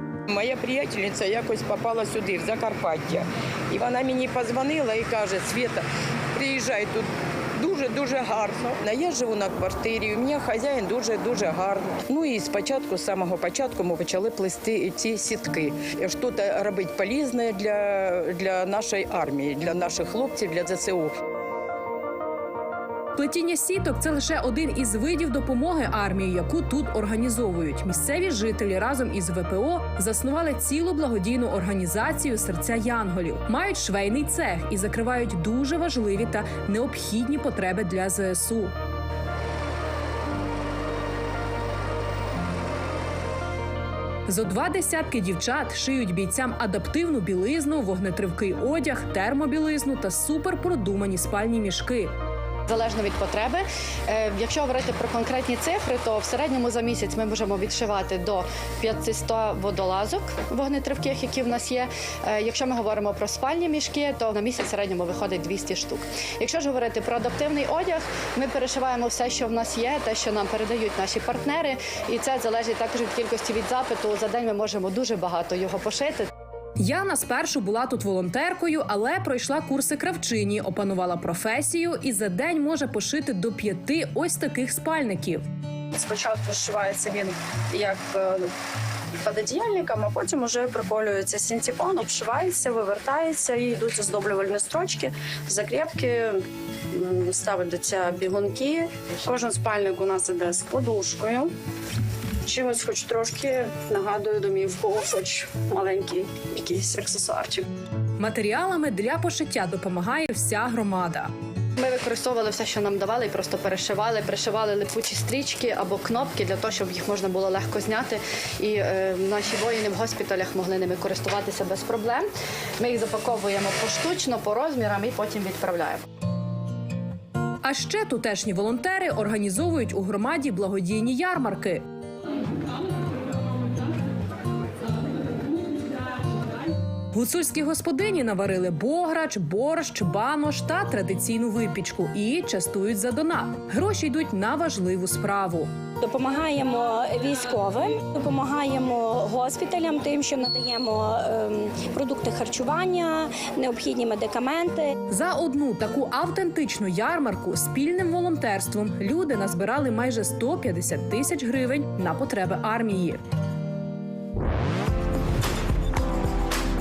Моя приятельниця якось попала сюди, в Закарпаття. І вона мені позвонила і каже: Свята, приїжджай тут. Дуже дуже гарно. Я живу на квартирі. У мене хазяїн дуже дуже гарний. Ну і спочатку, з самого початку, ми почали плести ці сітки. Щось робити полезне для, для нашої армії, для наших хлопців, для ЗСУ. Плетіння сіток це лише один із видів допомоги армії, яку тут організовують. Місцеві жителі разом із ВПО заснували цілу благодійну організацію серця янголів. Мають швейний цех і закривають дуже важливі та необхідні потреби для ЗСУ. Зо два десятки дівчат шиють бійцям адаптивну білизну, вогнетривкий одяг, термобілизну та суперпродумані спальні мішки. Залежно від потреби. Е, Якщо говорити про конкретні цифри, то в середньому за місяць ми можемо відшивати до 500 водолазок вогнетривких, які в нас є. Е, Якщо ми говоримо про спальні мішки, то на місяць в середньому виходить 200 штук. Якщо ж говорити про адаптивний одяг, ми перешиваємо все, що в нас є, те, що нам передають наші партнери, і це залежить також від кількості від запиту. За день ми можемо дуже багато його пошити. Яна спершу була тут волонтеркою, але пройшла курси кравчині, опанувала професію і за день може пошити до п'яти ось таких спальників. Спочатку зшивається він як е, пододіяльником, а потім уже приколюється синтепон, обшивається, вивертається і йдуть оздоблювальні строчки, закрепки, м, ставляться бігунки. Кожен спальник у нас іде з подушкою. Чимось хоч трошки нагадую домівку, хоч маленький якийсь аксесуарчик. Матеріалами для пошиття допомагає вся громада. Ми використовували все, що нам давали, і просто перешивали, пришивали липучі стрічки або кнопки для того, щоб їх можна було легко зняти. І е, наші воїни в госпіталях могли ними користуватися без проблем. Ми їх запаковуємо поштучно, по розмірам і потім відправляємо. А ще тутешні волонтери організовують у громаді благодійні ярмарки. Гуцульські господині наварили бограч, борщ, банош та традиційну випічку і частують за донат. Гроші йдуть на важливу справу. Допомагаємо військовим, допомагаємо госпіталям, тим, що надаємо ем, продукти харчування, необхідні медикаменти. За одну таку автентичну ярмарку спільним волонтерством люди назбирали майже 150 тисяч гривень на потреби армії.